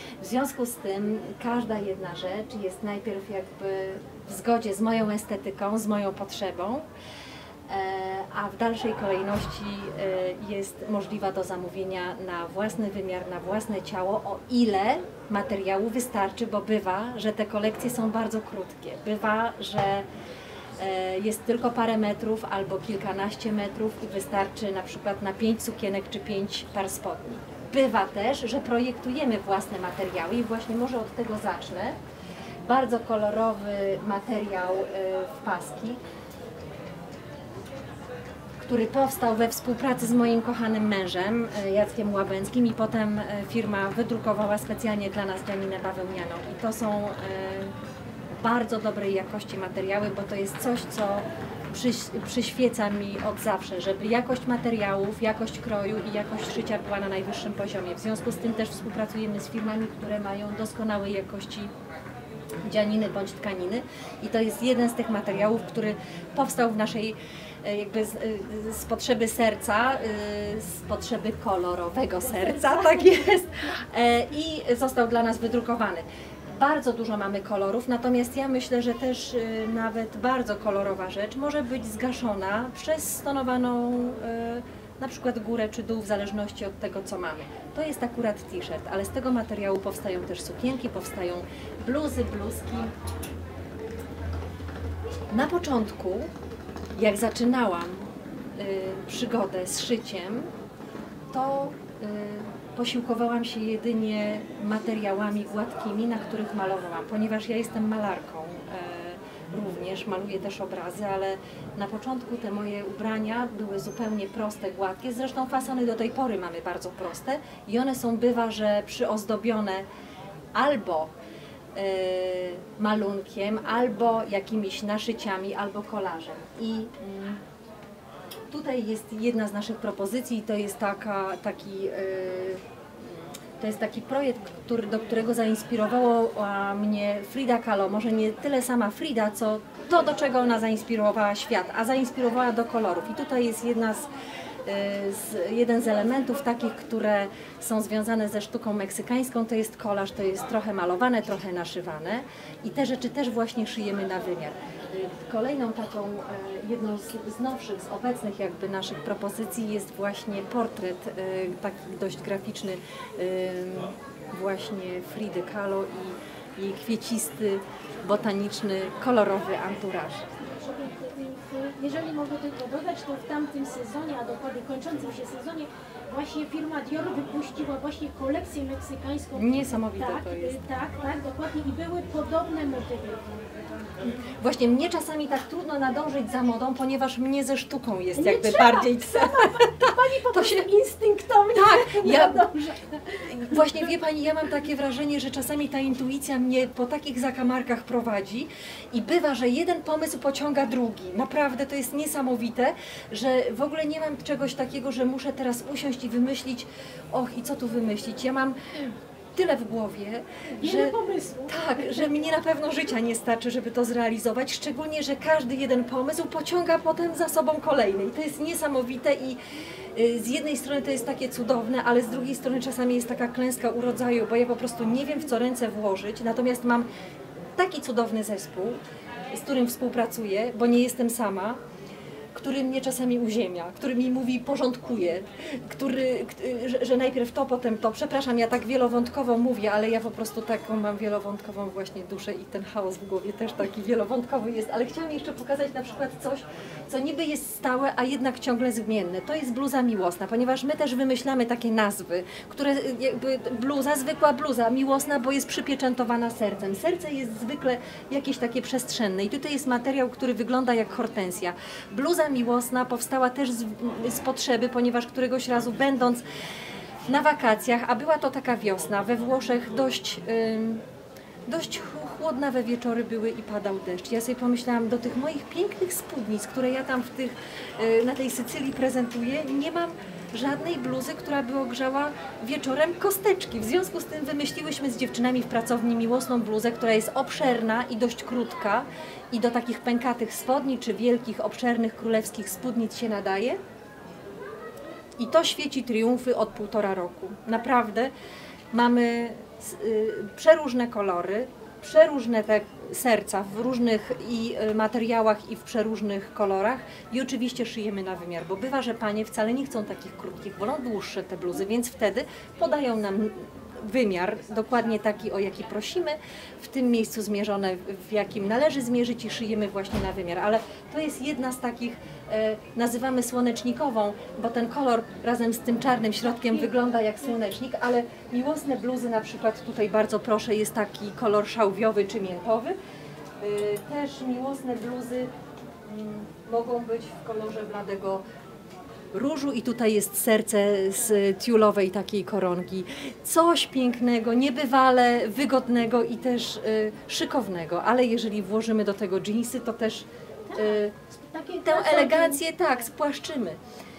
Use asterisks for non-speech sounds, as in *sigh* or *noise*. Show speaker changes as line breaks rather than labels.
W związku z tym każda jedna rzecz jest najpierw jakby w zgodzie z moją estetyką, z moją potrzebą, e, a w dalszej kolejności e, jest możliwa do zamówienia na własny wymiar, na własne ciało, o ile materiału wystarczy, bo bywa, że te kolekcje są bardzo krótkie. Bywa, że e, jest tylko parę metrów albo kilkanaście metrów i wystarczy na przykład na pięć sukienek czy pięć par spodni. Bywa też, że projektujemy własne materiały i właśnie może od tego zacznę. Bardzo kolorowy materiał e, w paski, który powstał we współpracy z moim kochanym mężem e, Jackiem Łabęckim i potem e, firma wydrukowała specjalnie dla nas dzianinę bawełnianą. I to są bardzo dobrej jakości materiały, bo to jest coś, co przyś, przyświeca mi od zawsze, żeby jakość materiałów, jakość kroju i jakość szycia była na najwyższym poziomie. W związku z tym też współpracujemy z firmami, które mają doskonałej jakości dzianiny bądź tkaniny i to jest jeden z tych materiałów, który powstał w naszej e, jakby z, e, z potrzeby serca, e, z potrzeby kolorowego serca, tak jest, i został dla nas wydrukowany. Bardzo dużo mamy kolorów, natomiast ja myślę, że też e, nawet bardzo kolorowa rzecz może być zgaszona przez stonowaną e, na przykład górę czy dół, w zależności od tego, co mamy. To jest akurat t-shirt, ale z tego materiału powstają też sukienki, powstają bluzy, bluzki. Na początku, jak zaczynałam y, przygodę z szyciem, to y, posiłkowałam się jedynie materiałami gładkimi, na których malowałam, ponieważ ja jestem malarką. y, Również maluję też obrazy, ale na początku te moje ubrania były zupełnie proste, gładkie. Zresztą fasony do tej pory mamy bardzo proste i one są bywa, że przyozdobione albo y, malunkiem, albo jakimiś naszyciami, albo kolażem. I mm, tutaj jest jedna z naszych propozycji, to jest taka, taki, y, To jest taki projekt, który, do którego zainspirowała mnie Frida Kahlo. Może nie tyle sama Frida, co to, do czego ona zainspirowała świat, a zainspirowała do kolorów. I tutaj jest jedna z, y, z, jeden z elementów takich, które są związane ze sztuką meksykańską, to jest kolaż, to jest trochę malowane, trochę naszywane i te rzeczy też właśnie szyjemy na wymiar. Kolejną taką, e, jedną z, nowszych, z obecnych jakby naszych propozycji jest właśnie portret, e, taki dość graficzny e, właśnie Fridy Kahlo i jej kwiecisty, botaniczny, kolorowy anturaż.
Jeżeli mogę tylko dodać, to w tamtym sezonie, a dokładnie kończącym się sezonie, właśnie firma Dior wypuściła właśnie kolekcję meksykańską.
Niesamowite
tak,
to jest.
Tak, tak, dokładnie. I były podobne motywy.
Właśnie mnie czasami tak trudno nadążyć za modą, ponieważ mnie ze sztuką jest
Nie
jakby
trzeba.
bardziej...
Pani *laughs* po
To się-
instynktownie
Tak, *laughs* ja-
nadąża.
Właśnie wie Pani, ja mam takie wrażenie, że czasami ta intuicja mnie po takich zakamarkach prowadzi i bywa, że jeden pomysł pociąga drugi. Naprawdę to jest niesamowite, że w ogóle nie mam czegoś takiego, że muszę teraz usiąść i wymyślić, och i co tu wymyślić. Ja mam tyle w głowie, że... Tak, że mnie na pewno życia nie starczy, żeby to zrealizować, szczególnie, że każdy jeden pomysł pociąga potem za sobą kolejny. I to jest niesamowite i y, z jednej strony to jest takie cudowne, ale z drugiej strony czasami jest taka klęska urodzaju, bo ja po prostu nie wiem w co ręce włożyć, natomiast mam taki cudowny zespół, z którym współpracuję, bo nie jestem sama, który mnie czasami uziemia, który mi mówi porządkuje, który, że, że najpierw to, potem to. Przepraszam, ja tak wielowątkowo mówię, ale ja po prostu taką mam wielowątkową właśnie duszę i ten chaos w głowie też taki wielowątkowy jest. Ale chciałam jeszcze pokazać na przykład coś, co niby jest stałe, a jednak ciągle zmienne. To jest bluza miłosna, ponieważ my też wymyślamy takie nazwy, które y, jakby bluza, zwykła bluza, miłosna, bo jest przypieczętowana sercem. Serce jest zwykle jakieś takie przestrzenne i tutaj jest materiał, który wygląda jak hortensja. Bluza miłosna powstała też z, z potrzeby, ponieważ któregoś razu będąc na wakacjach, a była to taka wiosna, we Włoszech dość... Dość ch- chłodnawe wieczory były i padał deszcz. Ja sobie pomyślałam, do tych moich pięknych spódnic, które ja tam w tych, y, na tej Sycylii prezentuję, nie mam żadnej bluzy, która by ogrzała wieczorem kosteczki. W związku z tym wymyśliłyśmy z dziewczynami w pracowni miłosną bluzę, która jest obszerna i dość krótka i do takich pękatych spodni czy wielkich, obszernych królewskich spódnic się nadaje. I to świeci triumfy od półtora roku. Naprawdę mamy y, przeróżne kolory, przeróżne te serca w różnych i y, materiałach i w przeróżnych kolorach i oczywiście szyjemy na wymiar, bo bywa, że panie wcale nie chcą takich krótkich, wolą dłuższe te bluzy, więc wtedy podają nam wymiar, dokładnie taki, o jaki prosimy, w tym miejscu zmierzone, w jakim należy zmierzyć i szyjemy właśnie na wymiar. Ale to jest jedna z takich, e, nazywamy słonecznikową, bo ten kolor razem z tym czarnym środkiem wygląda jak słonecznik, ale miłosne bluzy na przykład tutaj bardzo proszę jest taki kolor szałwiowy czy miętowy. E, też miłosne bluzy mm, mogą być w kolorze bladego różu i tutaj jest serce z tiulowej takiej koronki. Coś pięknego, niebywale wygodnego i też y, szykownego, ale jeżeli włożymy do tego dżinsy, to też y,
Takie
tę elegancję tak spłaszczymy.